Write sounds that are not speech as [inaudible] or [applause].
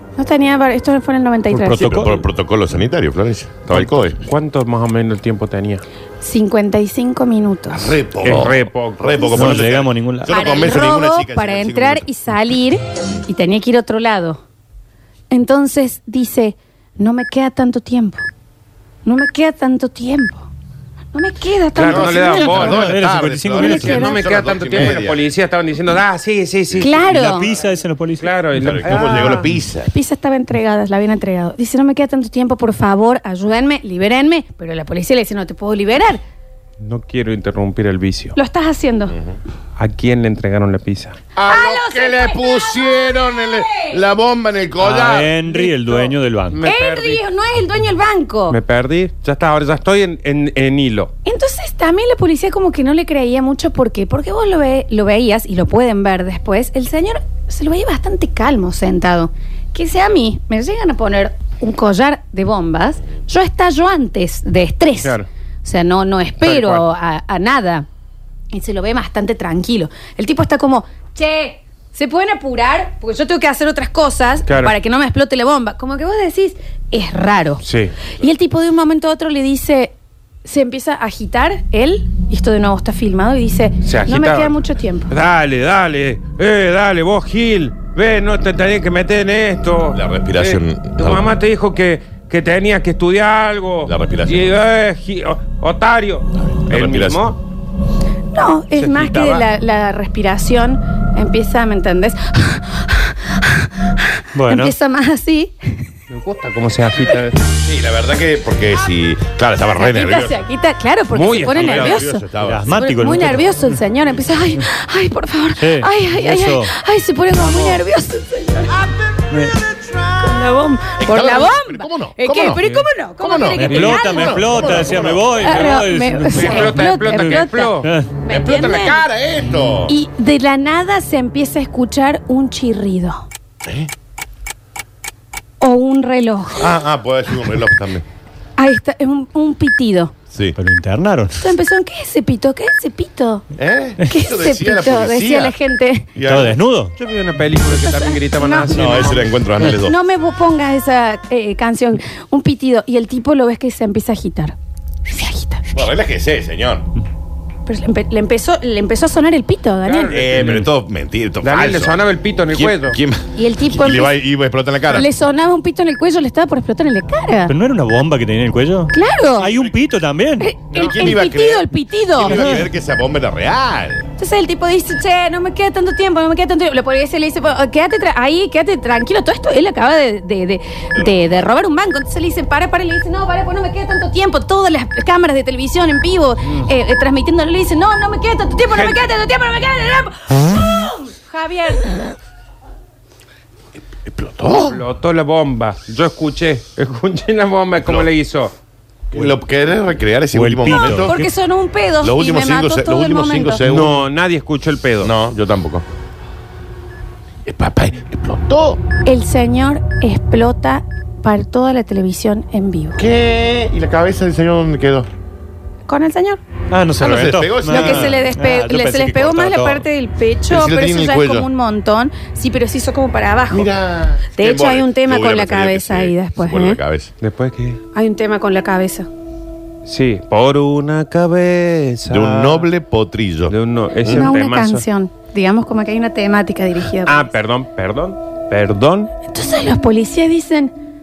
No tenía. bar- Esto fue en el Por 93. protocolo. Sí, pero por protocolo sanitario, Florencia. Estaba el COE. ¿Cuánto más o menos el tiempo tenía? 55 minutos. Re poco. Es re poco. Re poco. No porque te- llegamos a ningún lado. Ah, Yo no para el convenzo a ninguna robo, chica. para llegan cinco entrar y minutos. salir, y tenía que ir a otro lado. Entonces dice, no me queda tanto tiempo, no me queda tanto tiempo, no me queda tanto Claro, no, tiempo. le Las dos daban bola. de la Era Oh, tarde, 55 Florencia, minutos. No me son queda las dos tanto y tiempo. Los media. policías estaban diciendo, ah, sí, sí, sí. Y Claro. la pizza, dicen los policías. Claro, y la- Claro, ¿Cómo Ah. llegó la pizza? La pizza estaba entregada, la habían entregado. Dice, no me queda tanto tiempo, por favor, ayúdenme, libérenme. Pero la policía le dice, no te puedo liberar. No quiero interrumpir el vicio. Lo estás haciendo. ¡Ah, ¿A quién le entregaron la pizza? A, los los que le pusieron el- la bomba en el A collar. Ah, Henry, el dueño del banco. Me Henry perdí. no es el dueño del banco. Me perdí. Ya está, ahora ya estoy en, en- en hilo. Entonces también la policía como que no le creía mucho ¿por qué? porque vos lo, ve- lo veías y lo pueden ver después, el señor se lo veía bastante calmo sentado. Que sea a mí, me llegan a poner un collar de bombas, yo estallo antes de estrés. Claro. O sea, no, no Tal espero cual. a, a nada. Y se lo ve bastante tranquilo. El tipo está como, che, ¿se pueden apurar? Porque yo tengo que hacer otras cosas Claro. para que no me explote la bomba. Como que vos decís, es raro. Sí. Y el tipo de un momento a otro le dice, se empieza a agitar él, y esto de nuevo está filmado, y dice, Se no me agitaban. queda mucho tiempo. Dale, dale. Eh, dale, vos, Gil. Ve, no te tenías que meter en esto. La respiración. Eh, tu mamá te dijo que, que tenías que estudiar algo. La respiración. Y, eh, Gil, o- Otario. La el respiración. mismo. No, es Se más que agitaba. la, la respiración empieza, ¿me entendés? [laughs] Bueno, Empieza más así. Me gusta cómo se agita. Ah, Sí, la verdad que porque si... Claro, estaba Se re agita, se nervioso. agita, claro, porque Muy se pone agitado, nervioso. era estaba. Se asmático pone el muy muchacho. nervioso el señor, empieza, ay, ay, por favor, Sí, ay, ay, ay, ay, eso. ay, se pone como muy nervioso el señor. Con la bomba, por la Estaba- bomba. ¿Cómo no? Eh, ¿Cómo ¿qué? no? ¿Pero cómo no? ¿Cómo, ¿Cómo no? quiere que Me te explota, calme? me explota, decía, me voy, me Claro, voy. eh, me- sí, explota, explota, explota, que explota. Ah. ¿Me Me explota la entienden? cara esto. Y de la nada se empieza a escuchar un chirrido. ¿Eh? O un reloj. Ah, ah, puede ser un reloj también. Ahí está, es un, un pitido. Sí. Pero lo internaron. Entonces empezaron, ¿qué es ese pito? ¿Qué es ese pito? ¿Eh? ¿Qué es Eso ese decía la pito? policía. decía la gente. Y Estaba ahí- desnudo. Yo vi una película que también gritaban No. así. No, ese lo encuentro anales dos. No me bu- pongas esa eh, canción, un pitido. Y el tipo lo ves que se empieza a agitar. Se agita. Bueno, relájese, señor. Pero le, empe- le empezó, le empezó a sonar el pito, Daniel. Claro. Eh, pero todo mentira, todo Daniel le falso. sonaba el pito en el ¿Quién- cuello. quién- Y el tipo Y le empe- va y va a explotar en la cara. Le sonaba un pito en el cuello, le estaba por explotar en la cara. ¿Pero no era una bomba que tenía en el cuello? Claro. Hay un pito también. Eh, No, el, ¿quién el iba a pitido, creer? el pitido. ¿Quién iba a creer que esa bomba era real? Entonces el tipo dice, che, no me queda tanto tiempo, no me queda tanto tiempo. La policía le dice, "Bueno, quédate tra- ahí, quédate tranquilo. Todo esto él acaba de, de, de- de- de robar un banco. Entonces le dice, para, para. Y Le dice, no, para, pues no me queda tanto tiempo. Todas las cámaras de televisión en vivo Mm. eh, eh, transmitiéndolo. Le dice, no, no me queda tanto tiempo, no me queda tanto tiempo, no me queda tanto tiempo. ¡Pum! Javier. ¿Explotó? Explotó la bomba. Yo escuché, [laughs] escuché la bomba, cómo No. le hizo. ¿Lo querés recrear ese O el último pito. momento? Porque son un pedo. Los y me últimos cinco mató se- todo los el últimos cinco momento. segundos. No, nadie escuchó el pedo. No, yo tampoco. Eh, papá, explotó. El señor explota para toda la televisión en vivo. ¿Qué? ¿Y la cabeza del señor dónde quedó? Con el señor. Ah, no se Ah, no se reventó. despegó, sí. Lo que Ah, se le, despe- Ah, yo le- se le pensé que despegó cortaba más la todo. parte del pecho, Pero si lo pero tenía eso en el ya es cuello. como un montón. Sí, pero se hizo como para abajo. Mira. De hecho, hay un tema Yo hubiera con la preferido que cabeza se- ahí después, se vuelva ¿eh? la cabeza. Después que. Hay un tema con la cabeza. Sí, por una cabeza. De un noble potrillo. De un no- es No, un una temazo. canción. Digamos como que hay una temática dirigida. Ah, perdón, perdón, perdón. Entonces los policías dicen,